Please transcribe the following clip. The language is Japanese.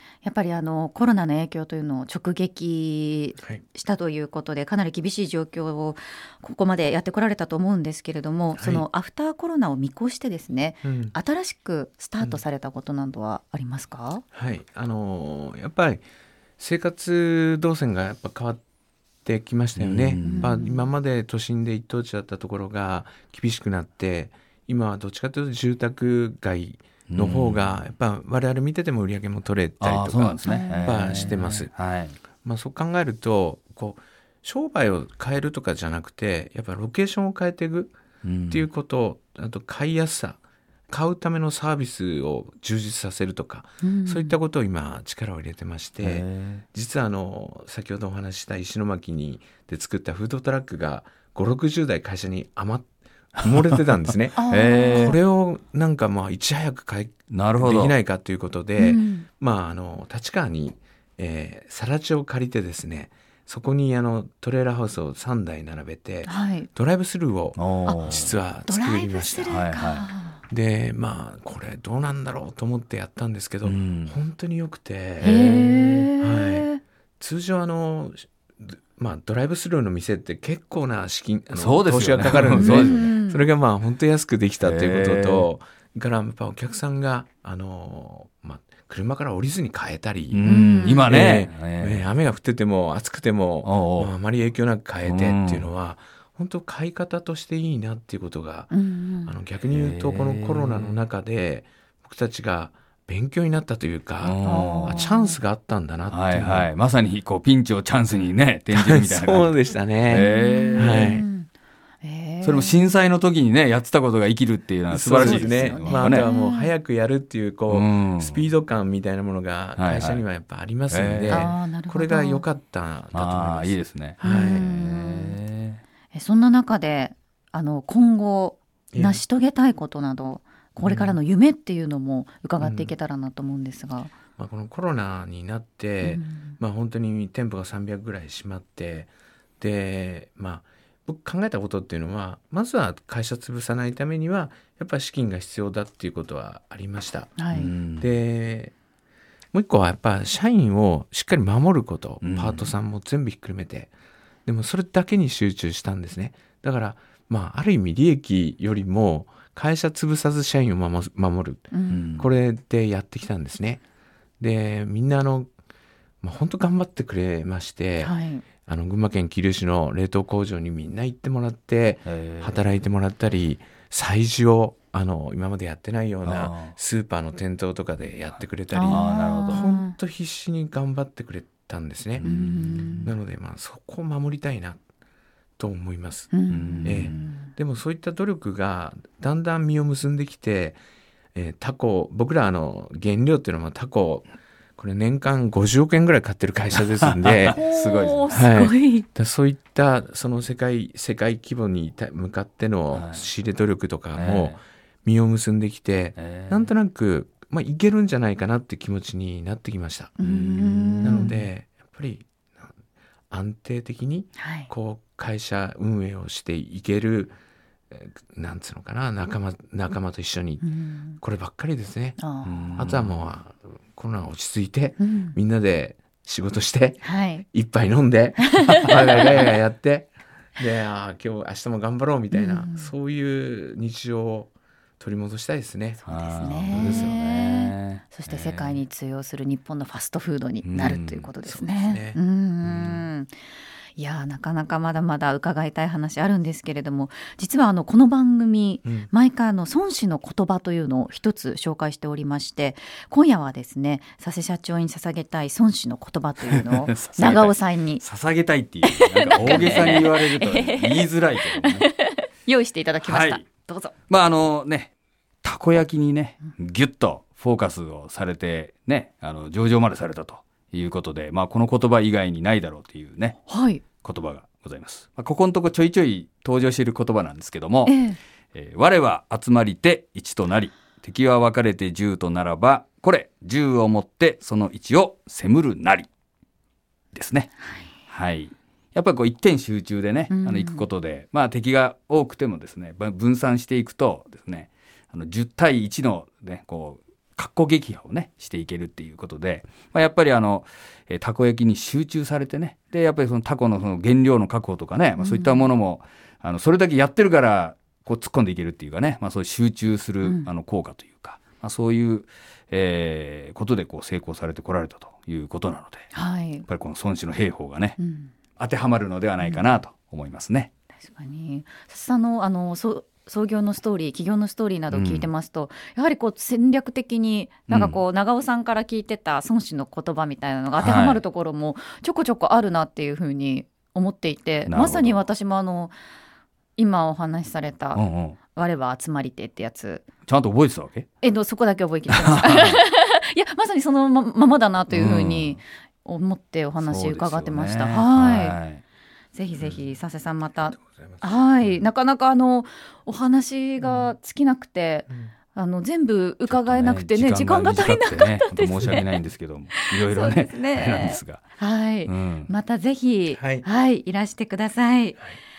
やっぱりあのコロナの影響というのを直撃はいしたということでかなり厳しい状況をここまでやってこられたと思うんですけれども、いそのアフターコロナを見越してですねうん新しくスタートされたことなどはありますか、はい、あのーやっぱり生活動線がやっぱ変わってきましたよね。うんまあ、今まで都心で一等地だったところが厳しくなって今はどっちかというと住宅街の方がやっぱ我々見てても売り上げも取れたりあーとそうなかんですね。やっぱしてますはい。まあ、そう考えるとこう商売を変えるとかじゃなくてやっぱロケーションを変えていくっっていうこと、あと買いやすさ買うためのサービスを充実させるとか、うん。そういったことを今力を入れてまして、実はあの先ほどお話しした石巻にで作ったフードトラックが560台会社に余っ埋もれてたんですね あーえーこれをなんかまあいち早く解なるほ決でど。。きないいかということで、うんまああの立川に、えー、更地を借りてですねそこにあのトレーラーハウスを3台並べてはい、ドライブスルーをお実はド作ライりまブしスルた。ーか、はいはでまあこれどうなんだろうと思ってやったんですけど、うん本当に良くて。へえ、通常あの、まあ、ドライブスルーの店って結構な資金あのそうですよね投資がかかるんで すそうねですんそれがまあ本当安くできたということと、からやっぱお客さんがあの、まあ、車から降りずに買えたり、うん今ね。えねー雨が降ってても暑くておも、うまおあ、あうまり影響なく買えてっていうのは、本当買い方としていいなっていうことが、うんうんあの逆に言うとこのコロナの中で僕たちが勉強になったというか、おあうあチャンスがあったんだなっはていいうのはい。まさにこうピンチをチャンスにね転じるみたいな感じ。 そうでしたね。へーはいへーそれも震災の時にねやってたことが生きるっていうのは素晴らしいですよそうでね。すやっぱまあ、あとねはもう早くやるっていうこう、うんスピード感みたいなものが会社にはやっぱありますのはいで、はいあーなるほどこれが良かったんだと思いあまあす。いいですね。うはいんへえそんな中であの今後ええ成し遂げたいことなどこれからの夢っていうのも伺っていけたらなと思うんですが、まあこのコロナになっうて、んまあ本当に店舗が300ぐらい閉まって、で、まあ僕考えたことっていうのは、まずは会社潰さないためにはやっぱり資金が必要だっていうことはありました。えはういんでもう一個はやっぱ社員をしっかり守ること、うんパートさんも全部ひっくるめてでもそれだけに集中したんですねだからまあある意味利益よりも会社潰さず社員を守す守るうんこれでやってきたんですねでみんなあの、まあ、本当頑張ってくれまして、はいあの群馬県桐生市の冷凍工場にみんな行ってもらってへー働いてもらったり催事をあの今までやってないようあなースーパーの店頭とかでやってくれたりあほーなるほどんと必死に頑張ってくれたんですねう、んなのでまあそこを守りたいなと思います、うんんええでもそういった努力がだんだん実を結んできて、えータコ僕らあの原料っていうのはタコこれ年間50億円ぐらい買ってる会社です んですごいですねおーすごいだそういったその世界世界規模にた向かってのはい仕入れ努力とかもね実を結んできて、ええなんとなく、まあ、いけるんじゃないかなって気持ちになってきました、うんなのでやっぱりな安定的にはいこう会社運営をしていけるえーなんつうのかな仲間仲間と一緒にうんこればっかりですねあーうんあとはもうコロナが落ち着いてうんみんなで仕事してはい一杯飲んでワイワイガヤガヤやってであー今日明日も頑張ろうみたいな、うんそういう日常を取り戻したいですね。そうですねあー本当ですよねそして世界に通用する日本のファストフードになるということですね。ううんいやーなかなかまだまだ伺いたい話あるんですけれども実はあのこの番組うん毎回あの孫子の言葉というのを一つ紹介しておりまして今夜はですね佐世社長に捧げたい孫子の言葉というの捧を げたい長尾さんに捧げたいっていうなんか大げさに言われ ると言いづらいけどもね。用意していただきました、はいどうぞまああのねたこ焼きにねギュッとフォーカスをされてねあの上場までされたということで、まあ、この言葉以外にないだろうというねはい言葉がございます。まあ、ここのとこちょいちょい登場している言葉なんですけどもええ「えー我は集まりて一となり敵は分かれて銃とならば、これ、銃を持ってその位置を攻むるなり。ですね。はい。やっぱりこう一点集中でね、あうんの行くことで、まあ敵が多くてもですね、ば分散していくとですね、あの10対1のね、こう、格好撃破をね、していけるっていうことで、まあ、やっぱりあの、えーたこ焼きに集中されてね、で、やっぱりそのタコのその原料の確保とかね、まあ、そういったものも、あの、それだけやってるから、こう突っ込んでいけるっていうかね、まあ、そういう集中する、うんあの、効果というか、まあ、そういう、えーことでこう成功されてこられたということなので、はいやっ。ぱりこの孫子の兵法がね、うん当てはまるのではないかなと思いますね。確かに佐々木さんのあのそう創業のストーリー企業のストーリーなどを聞いてますと、やはりこう戦略的になんかこう、長尾さんから聞いてた孫子の言葉みたいなのが当てはまるところもちょこちょこあるなっていうふうに思っていて、ほどまさに私もあの今お話しされた「うんうん、我は集まりて」ってやつちゃんと覚えてたわけえっとそこだけ覚えきって ましたいやまさにそのまままだなというふうに思ってお話伺ってましそた。うですよはねいはいぜひぜうひん佐瀬さんまたありがとうございますはい、うんなかなかあのお話が尽きなくて、うんあの全部伺えなくてね時間が足りなくてね、本当申し訳ないんですけども、いろいろそうねで、すねあれなんですが、はい、うんまたぜひはいいらしてください。